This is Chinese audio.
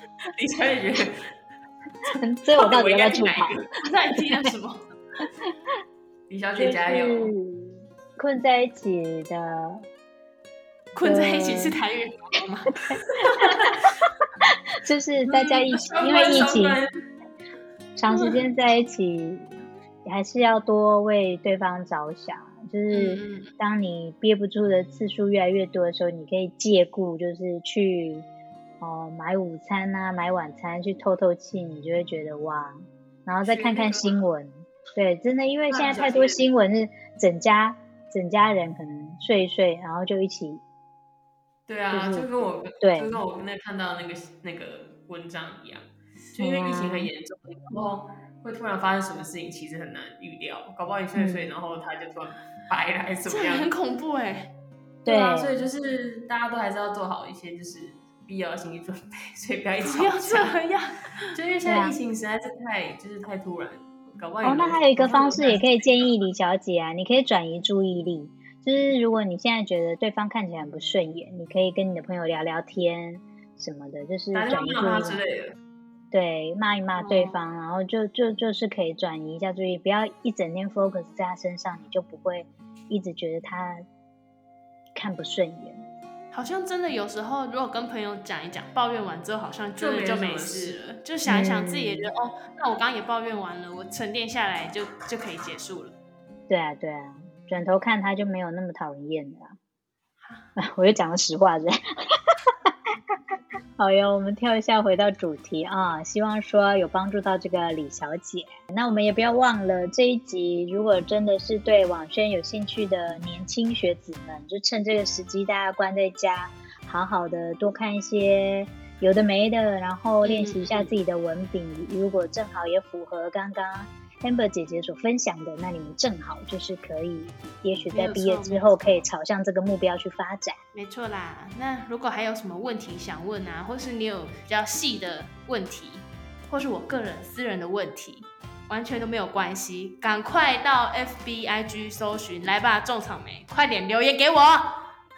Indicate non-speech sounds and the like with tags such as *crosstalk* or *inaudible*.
你才会觉得 *laughs* 所以我到底哦要应不该要去助哪跑一？个？在听了什 *laughs* 么？李小就姐加油！是困在一起的，困在一起是台语吗？就是大家一起，因为疫双情关长时间在一起，还是要多为对方着想。就是嗯，当你憋不住的次数越来越多的时候，你可以借故就是去哦买午餐啊，买晚餐去透透气，你就会觉得哇，然后再学看那看个新闻。对，真的，因为那现在很太小多心新闻是整家整家人可能睡一睡，然后就一起对啊，就是就跟我对就跟我那看到那个那个文章一样，就因为疫情很严重，然后会突然发生什么事情，其实很难预料，搞不好你睡一嗯睡，然后它就突然白了还是怎这么很样，恐怖哎、对啊，对所以就是大家都还是要做好一些就是必要的心理准备， *laughs* 所以不要一直不要这样， *laughs* 就因为现对在啊疫情实在是太就是太突然，搞不好哦，那还有一个方式也可以，以建议李小姐啊，你可以转移注意力，就是如果你现在觉得对方看起来很不顺眼，你可以跟你的朋友聊聊天什么的，就是打转移电话骂他之注意力，类的，对，骂一骂对哦方，然后就就就是可以转移一下注意，不要一整天 focus 在他身上，你就不会一直觉得他看不顺眼。好像真的有时候，如果跟朋友讲一讲，抱怨完之后，好像真的就就没什么没事事了，就想一想自己也嗯觉得、哦，那我刚刚也抱怨完了，我沉淀下来就就可以结束了。对啊，对啊，转头看他就没有那么讨人厌了啊、啊。我又讲了实话，对。好哟，我们跳一下回到主题啊，希望说有帮助到这个李小姐。那我们也不要忘了这一集，如果真的是对网宣有兴趣的年轻学子们，就趁这个时机，大家关在家，好好的多看一些有的没的，然后嗯练习一下自己的文笔。如果正好也符合刚刚 Amber 姐姐所分享的，那你们正好就是可以，也许没在有毕业错之后可以朝向这个目标去发展。没错啦，那如果还有什么问题想问啊，或是你有比较细的问题，或是我个人私人的问题，完全都没有关系，赶快到 FB IG 搜寻来吧，种草莓，快点留言给我，